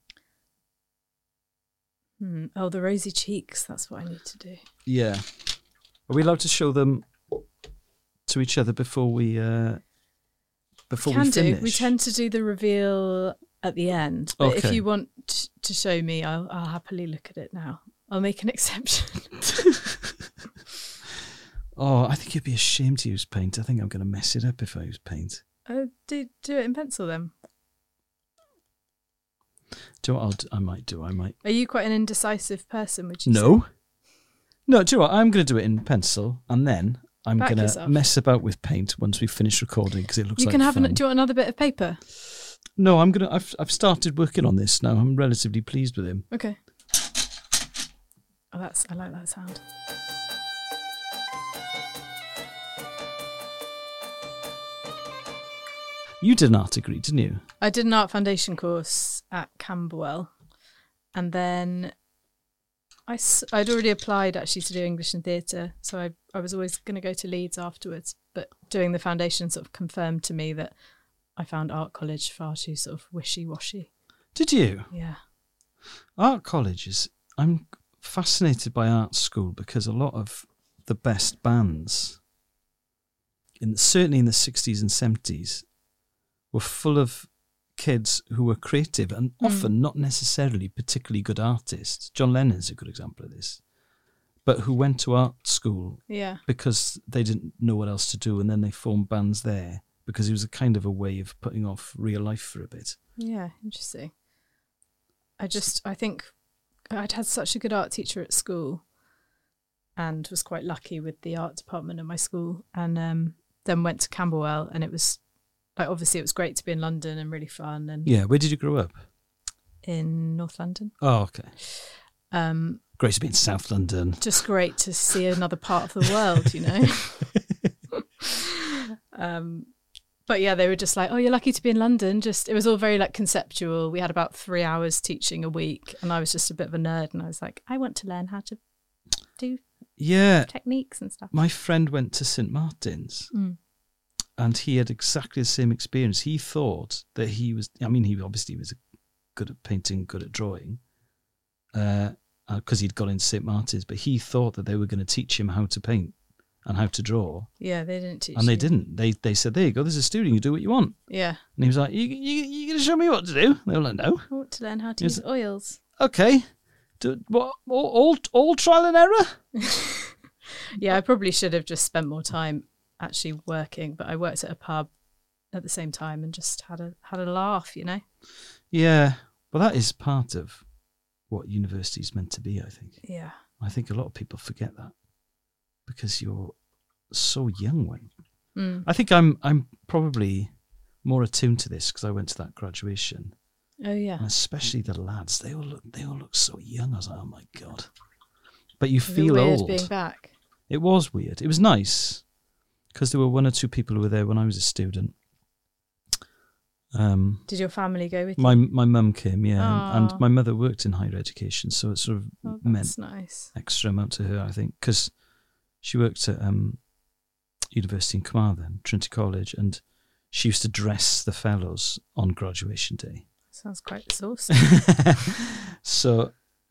Hmm. Oh, the rosy cheeks. That's what I need to do. Yeah. Are we allowed to show them to each other before we uh before can we finish? do. We tend to do the reveal at the end. But if Okay. you want t- to show me, I'll, I'll happily look at it now. I'll make an exception. Oh, I think you'd be ashamed to use paint. I think I'm going to mess it up if I use paint. uh, do do it in pencil then. Do you know what I'll d- I might do? I might. Are you quite an indecisive person? Would you? say? No. No, do you know what? I'm going to do it in pencil and then I'm Back going to yourself. mess about with paint once we finish recording because it looks You like can have. fun. An, do you want another bit of paper? No, I'm going to. I've, I've started working on this now. I'm relatively pleased with him. Okay. Oh, that's I like that sound. You did an art degree, didn't you? I did an art foundation course at Camberwell, and then I would already applied actually to do English and theatre, so I I was always going to go to Leeds afterwards, but doing the foundation sort of confirmed to me that I found art college far too sort of wishy washy. Did you? Yeah. Art college is. I'm fascinated by art school because a lot of the best bands, in certainly in the 60s and 70s, were full of kids who were creative and often not necessarily particularly good artists. John Lennon's a good example of this, but who went to art school Yeah. because they didn't know what else to do, and then they formed bands there because it was a kind of a way of putting off real life for a bit. Yeah, interesting. I just, I think I'd had such a good art teacher at school and was quite lucky with the art department at my school. And um, then went to Camberwell, and it was like, obviously, it was great to be in London and really fun and Yeah, where did you grow up? in North London. Oh, okay. Um, Great to be in South London. just great to see another part of the world, you know? um, but yeah, they were just like, oh, you're lucky to be in London. Just, it was all very like conceptual. We had about three hours teaching a week, and I was just a bit of a nerd. And I was like, I want to learn how to do Yeah, techniques and stuff. Uh, my friend went to St Martin's Mm. and he had exactly the same experience. He thought that he was, I mean, he obviously was good at painting, good at drawing, because he'd got into St Martin's, but he thought that they were going to teach him how to paint and how to draw. Yeah, they didn't teach. And they you. didn't. They they said, "There you go. There's a studio. You do what you want." Yeah. And he was like, "You you you gonna show me what to do?" And they were like, "No." I want to learn how to Yes. use oils. Okay. Do, what, all, all all trial and error. Yeah, I probably should have just spent more time actually working, but I worked at a pub at the same time and just had a had a laugh, you know. Yeah. Well, that is part of what university is meant to be. I think. Yeah. I think a lot of people forget that because you're so young when. Mm. I think I'm I'm probably more attuned to this because I went to that graduation, Oh yeah. and especially the lads. They all look they all look so young. I was like, oh my god. But you Is it feel weird old. being back. It was weird. It was nice because there were one or two people who were there when I was a student. Um, Did your family go with you? my my mum came, yeah, and, Aw. and my mother worked in higher education, so it sort of Oh, meant that's nice. extra amount to her, I think, because she worked at um, university in Carmarthen, Trinity College, and she used to dress the fellows on graduation day. Sounds quite exhausting. so,